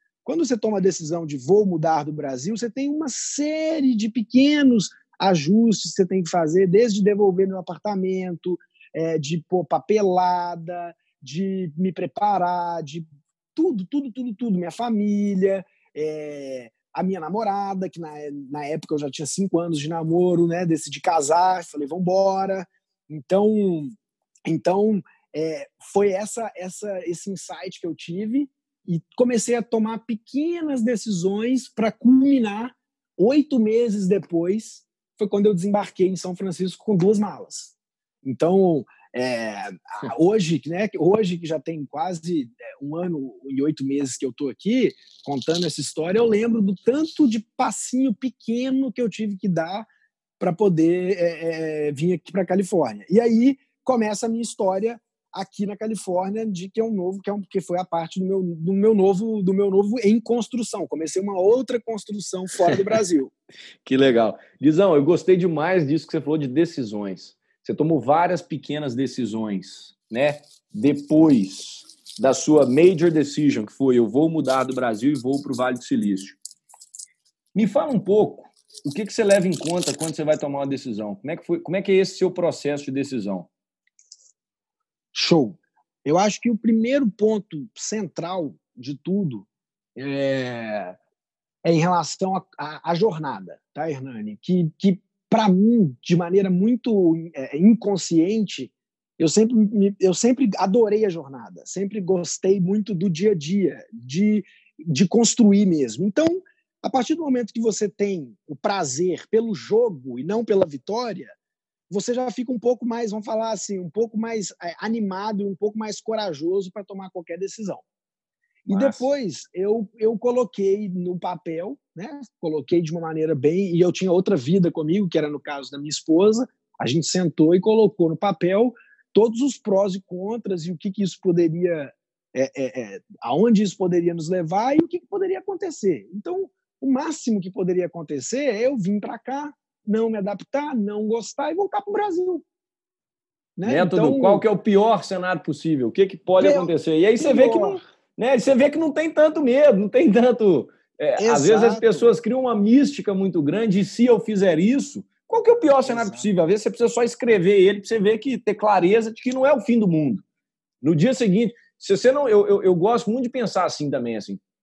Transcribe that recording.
Quando você toma a decisão de vou mudar do Brasil, você tem uma série de pequenos ajustes que você tem que fazer, desde devolver meu apartamento, é, de pôr papelada, de me preparar, de tudo, tudo, tudo, tudo. Minha família, é, a minha namorada, que na, na época eu já tinha cinco anos de namoro, né? Decidi casar, falei, vamos embora. Então, então é, foi essa, essa, esse insight que eu tive e comecei a tomar pequenas decisões para culminar oito meses depois foi quando eu desembarquei em São Francisco com duas malas. Então, é, hoje, né, hoje que já tem quase é, um ano e oito meses que eu estou aqui contando essa história, eu lembro do tanto de passinho pequeno que eu tive que dar para poder é, é, vir aqui para a Califórnia. E aí começa a minha história aqui na Califórnia de que é um novo que, é um, que foi a parte do meu, do meu novo do meu novo em construção. Comecei uma outra construção fora do Brasil. Que legal. Guizão eu gostei demais disso que você falou de decisões você tomou várias pequenas decisões, né? Depois da sua major decision, que foi eu vou mudar do Brasil e vou para o Vale do Silício. Me fala um pouco o que, que você leva em conta quando você vai tomar uma decisão. Como é que foi? Como é que é esse seu processo de decisão? Show. Eu acho que o primeiro ponto central de tudo é, é em relação à jornada, tá, Hernani? Que, que para mim, de maneira muito é, inconsciente, eu sempre, me, eu sempre adorei a jornada, sempre gostei muito do dia a dia, de, de construir mesmo. Então, a partir do momento que você tem o prazer pelo jogo e não pela vitória, você já fica um pouco mais, vamos falar assim, um pouco mais é, animado e um pouco mais corajoso para tomar qualquer decisão. E depois eu, eu coloquei no papel, né? Coloquei de uma maneira bem. E eu tinha outra vida comigo, que era no caso da minha esposa. A gente sentou e colocou no papel todos os prós e contras e o que, que isso poderia. É, é, é, aonde isso poderia nos levar e o que, que poderia acontecer. Então, o máximo que poderia acontecer é eu vir para cá, não me adaptar, não gostar e voltar para o Brasil. Né? Método, então, qual que é o pior cenário possível? O que, que pode acontecer? E aí você pior. vê que não, né? Você vê que não tem tanto medo, não tem tanto. É, às vezes as pessoas criam uma mística muito grande, e se eu fizer isso, qual que é o pior cenário Exato. possível? Às vezes você precisa só escrever ele para você ver que ter clareza de que não é o fim do mundo. No dia seguinte, se você não. Eu, eu, eu gosto muito de pensar assim também, assim.